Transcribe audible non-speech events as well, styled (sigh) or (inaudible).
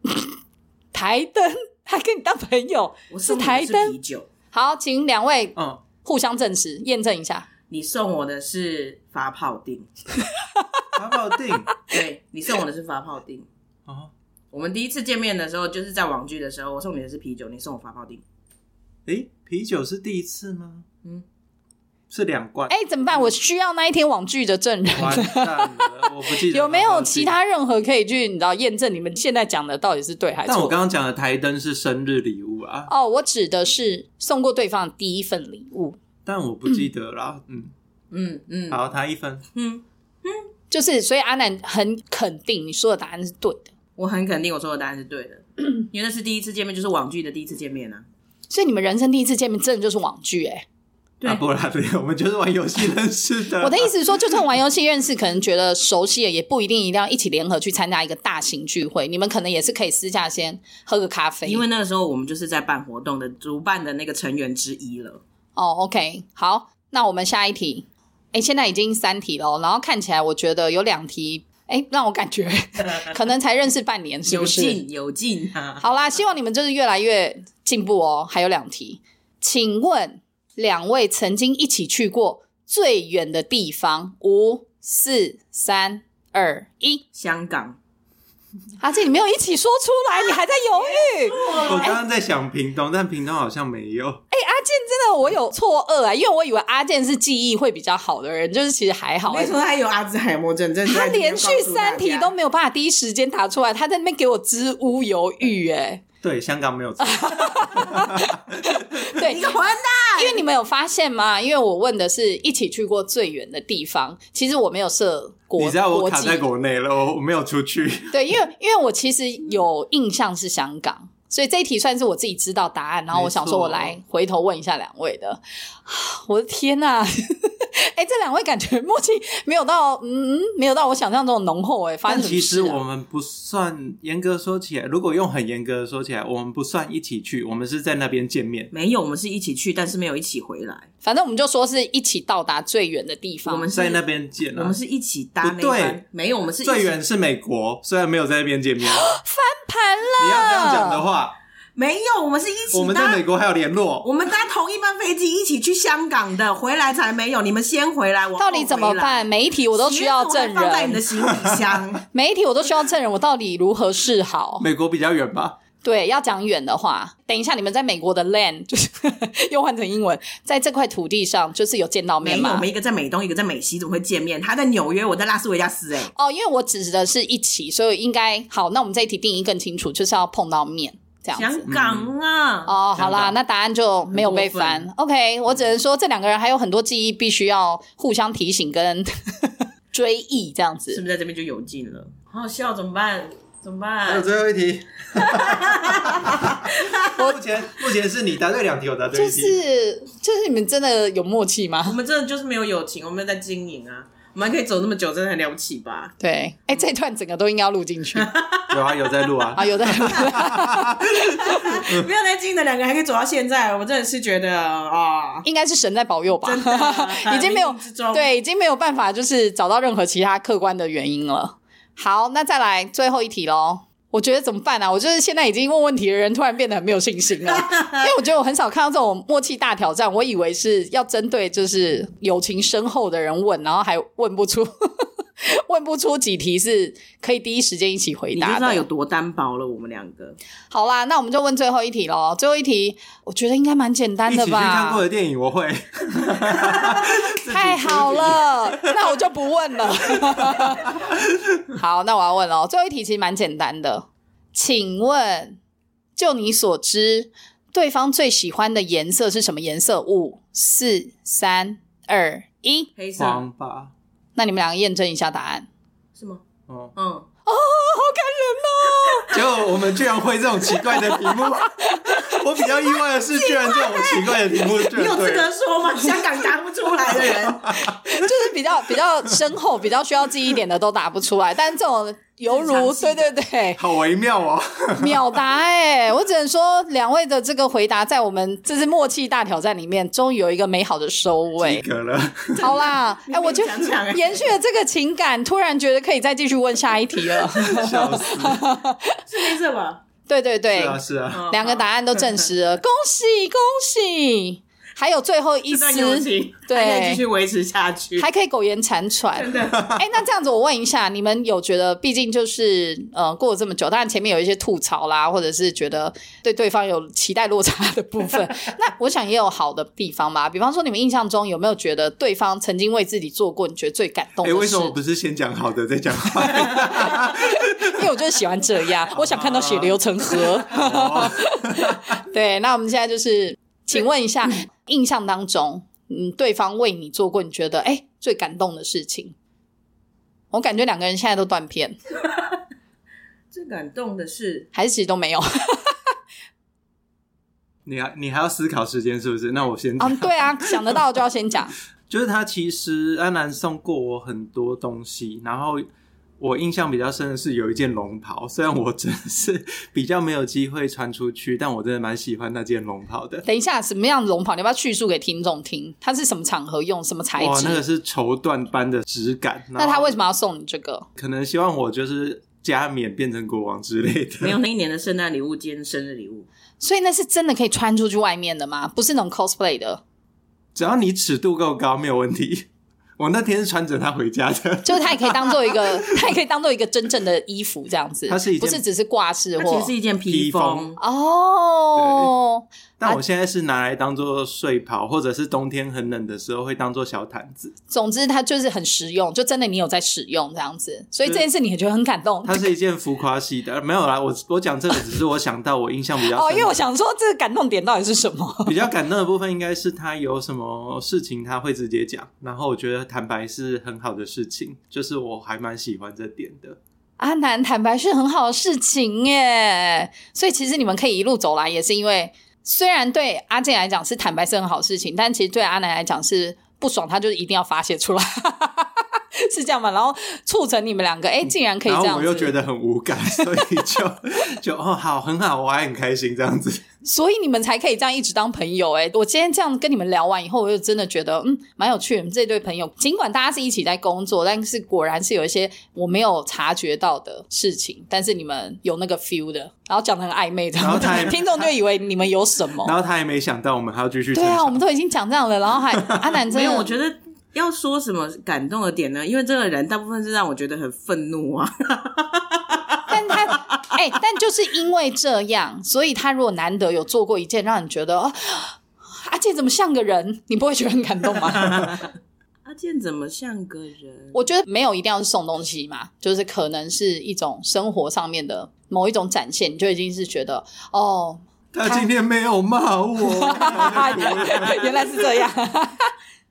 台灯，还跟你当朋友我是送你的台是灯啤。酒，好，请两位嗯，互相证实、验证一下。你送我的是发泡钉，阿宝定，对你送我的是发泡钉。哦，我们第一次见面的时候，就是在网剧的时候，我送你的是啤酒，你送我发泡钉。诶，啤酒是第一次吗？嗯，是两罐，哎，怎么办？我需要那一天网剧的证人。 (laughs) 完蛋了，我不记得有没有阿宝定其他任何可以去你知道验证你们现在讲的到底是对还是但我错？刚刚讲的台灯是生日礼物啊，哦，我指的是送过对方的第一份礼物，但我不记得啦。嗯，嗯嗯好，他一分。嗯，就是所以阿南很肯定你说的答案是对的，我很肯定我说的答案是对的，因为那是第一次见面，就是网剧的第一次见面啊。所以你们人生第一次见面真的就是网剧哎、对啊，不啦，对，我们就是玩游戏认识 (laughs) 的。我的意思是说，就算玩游戏认识，可能觉得熟悉了，也不一定一定要一起联合去参加一个大型聚会。你们可能也是可以私下先喝个咖啡，因为那个时候我们就是在办活动的主办的那个成员之一了。哦，OK，好，那我们下一题。哎，现在已经三题了哦，然后看起来我觉得有两题，哎，让我 (laughs) 感觉可能才认识半年，是有不是？劲有劲啊！好啦，希望你们就是越来越进步哦。还有两题，请问两位曾经一起去过最远的地方？五、四、三、二、一。香港，阿健，你没有一起说出来，你还在犹豫。我刚刚在想屏东，但屏东好像没有。哎、阿健真的我有错愕啊，因为我以为阿健是记忆会比较好的人，就是其实还好、我跟你说，他有阿兹海默症，真的。他连续三题都没有办法第一时间答出来，他在那边给我支吾犹豫、哎，对，香港没有吃。对，你个混蛋！因为你们有发现吗？因为我问的是一起去过最远的地方，其实我没有设国，你知道我国卡际在国内了，我我没有出去。对，因为因为我其实有印象是香港，所以这一题算是我自己知道答案，然后我想说我来回头问一下两位的。啊我的天呐、 (laughs) 哎、这两位感觉默契没有到，嗯，没有到我想象中的浓厚哎、发但生什其么实事啊、我们不算严格说起来，如果用很严格的说起来，我们不算一起去，我们是在那边见面。没有，我们是一起去，但是没有一起回来。反正我们就说是一起到达最远的地方。我们是在那边见我啊们。是一起搭那不一对班，没有，我们是一起最远是美国，虽然没有在那边见面。盘了，你要这样讲的话，没有，我们是一起搭。我们在美国还有联络。我们搭同一班飞机一起去香港的，回来才没有。你们先回来，我到底怎么哦后回来办？？每一题我都需要证鞋子我还放在你的人，行李 (laughs) 箱。每一题我都需要证人，我到底如何是好？美国比较远吧？对，要讲远的话，等一下你们在美国的 land (laughs) 就是又换成英文，在这块土地上就是有见到没面有，我吗们？一个在美东，一个在美西，怎么会见面？他在纽约，我在拉斯维加斯、 (laughs) 哎，哦，因为我指的是一起，所以应该好。那我们这一题定义更清楚，就是要碰到面这样子。香港啊，哦，好香啦，港那答案就没有被很翻。OK，我只能说这两个人还有很多记忆必须要互相提醒跟 (laughs) 追忆这样是子不。是在这边就有劲了？好好笑，怎么办？怎么还有办？最后一题。 (laughs) 目前目前是你答对两题，我答对就一题。是就是你们真的有默契我吗？ (laughs) 们真的就是没有友情，我们在经营啊，我们还可以走那么久，真的很了不起吧？对，哎、这一段整个都应该要录进 (laughs) 去有啊，有在录啊啊！。有的没有在经营的两个还可以走到现在，我真的是觉得啊。应该是神在保佑吧，真的啊 (laughs) 已经没有冥冥之中对，已经没有办法就是找到任何其他客观的原因了。好，那再来最后一题喽。我觉得怎么办啊？我就是现在已经问问题的人，突然变得很没有信 (laughs) 心了，因为我觉得我很少看到这种默契大挑战。我以为是要针对就是友情深厚的人问，然后还问不出， (laughs) 问不出几题是可以第一时间一起回你答就的。知道有多单薄了，我们两个。好啦，那我们就问最后一题喽。最后一题，我觉得应该蛮简单一的起吧。去看过的电影，我会。太好了， (laughs) 那我就不问了。 (laughs) 好，那我要问喽。最后一题其实蛮简单的，请问，就你所知，对方最喜欢的颜色是什么颜色？五、四、三、二、一。黑色黄吧？那你们两个验证一下答案。是吗？哦，嗯，结果我们居然会这种奇怪的题目。 (laughs) 我比较意外的是，居然这种奇怪的题目居你有然资对格了。说吗？香港答不出来的 (laughs) 人，就是比较比较深厚、比较需要记忆点的都答不出来，但这种犹如日常性对对对，好微妙哦！秒答哎、我只能说两位的这个回答，在我们这次默契大挑战里面，终于有一个美好的收及尾。格了， (laughs) 好 (laughs) 啦，哎、勉我就强强哎延续了这个情感，突然觉得可以再继续问下一题 (laughs) 了。笑死！哎是黑色 (laughs) 吧？对对对是，啊，是啊。嗯两个答案都证。实 (laughs) 了，恭喜恭喜！还有最后一这丝段，友情对还可以继续维持下去。还可以苟延残喘。真的，哎、那这样子，我问一下，你们有觉得，毕竟就是呃，过了这么久，当然前面有一些吐槽啦，或者是觉得对对方有期待落差的部 (laughs) 分，那我想也有好的地方吧。比方说，你们印象中有没有觉得对方曾经为自己做过你觉得最感动哎、的事？为什么不是先讲好的再 (laughs) 讲坏？因为我就是喜欢这 (laughs) 样，我想看到血流成河。哦 (laughs) 对，那我们现在就是，请问一下，嗯印象当中，嗯，对方为你做过你觉得哎、最感动的事情？我感觉两个人现在都断片。最感动的是，还是其实都没 (laughs) 有。你还你还要思考时间是不是？那我先讲嗯，对啊，想得到就要先讲。就是他其实安南送过我很多东西，然后我印象比较深的是有一件龙袍，虽然我真的是比较没有机会穿出去，但我真的蛮喜欢那件龙袍的。等一下，什么样的龙袍？你要不要叙述给听众听？它是什么场合用？什么材哇，质？那个是绸缎般的质感。那他为会什么要送你这个？可能希望我就是加冕变成国王之类没有的。 (laughs) 那一年的圣诞礼物兼生日礼物，所以那是真的可以穿出去外面的吗？不是那种 cosplay 的。只要你尺度够高，没有问题。 (laughs) 我那天是穿着它回家的，就是它也可以当做一个， (laughs) 它也可以当做一个真正的衣服这样子，它是一件不是只是挂饰它或其实是一件披披风风，哦，但我现在是拿来当做睡袍，或者是冬天很冷的时候会当做小毯子。总之它就是很实用，就真的你有在使用这样子，所以这件事你也觉得很感动。它是一件浮夸系的，呃没有啦，我我讲这个只是我想到我印象比较哦，深因为我想说这个感动点到底是什么？比较感动的部分应该是他有什么事情他会直接讲，然后我觉得坦白是很好的事情，就是我还蛮喜欢这点的。阿南啊坦白是很好的事情耶，所以其实你们可以一路走来，也是因为虽然对阿健来讲是坦白是很好的事情，但其实对阿南来讲是不爽，他就是一定要发泄出来， (laughs) 是这样吗？然后促成你们两个，哎、竟然可以然这后样子，我又觉得很无感，所以就 (laughs) 就哦好，很好，我还很开心这样子。所以你们才可以这样一直当朋友、欸。哎，我今天这样跟你们聊完以后，我就真的觉得，嗯，蛮有趣的。你们这对朋友，尽管大家是一起在工作，但是果然是有一些我没有察觉到的事情，但是你们有那个 feel 的，然后讲的很暧昧的，然后他还 (laughs) 听众就以为你们有什么然。后他也没想到我们还要继续哦对成啊，长我们都已经讲这样了，然后还啊阿南真 (laughs) 没的，有，我觉得要说什么感动的点呢？因为这个人大部分是让我觉得很愤怒啊。但他哎、 (laughs) 但就是因为这样，所以他如果难得有做过一件让你觉得哦，阿健怎么像个人，你不会觉得很感动吗？阿健怎么像个人？我觉得没有一定要是送东西嘛，就是可能是一种生活上面的某一种展现，你就已经是觉得哦， (laughs) 他今天没有骂我，原来是这 (laughs) 样。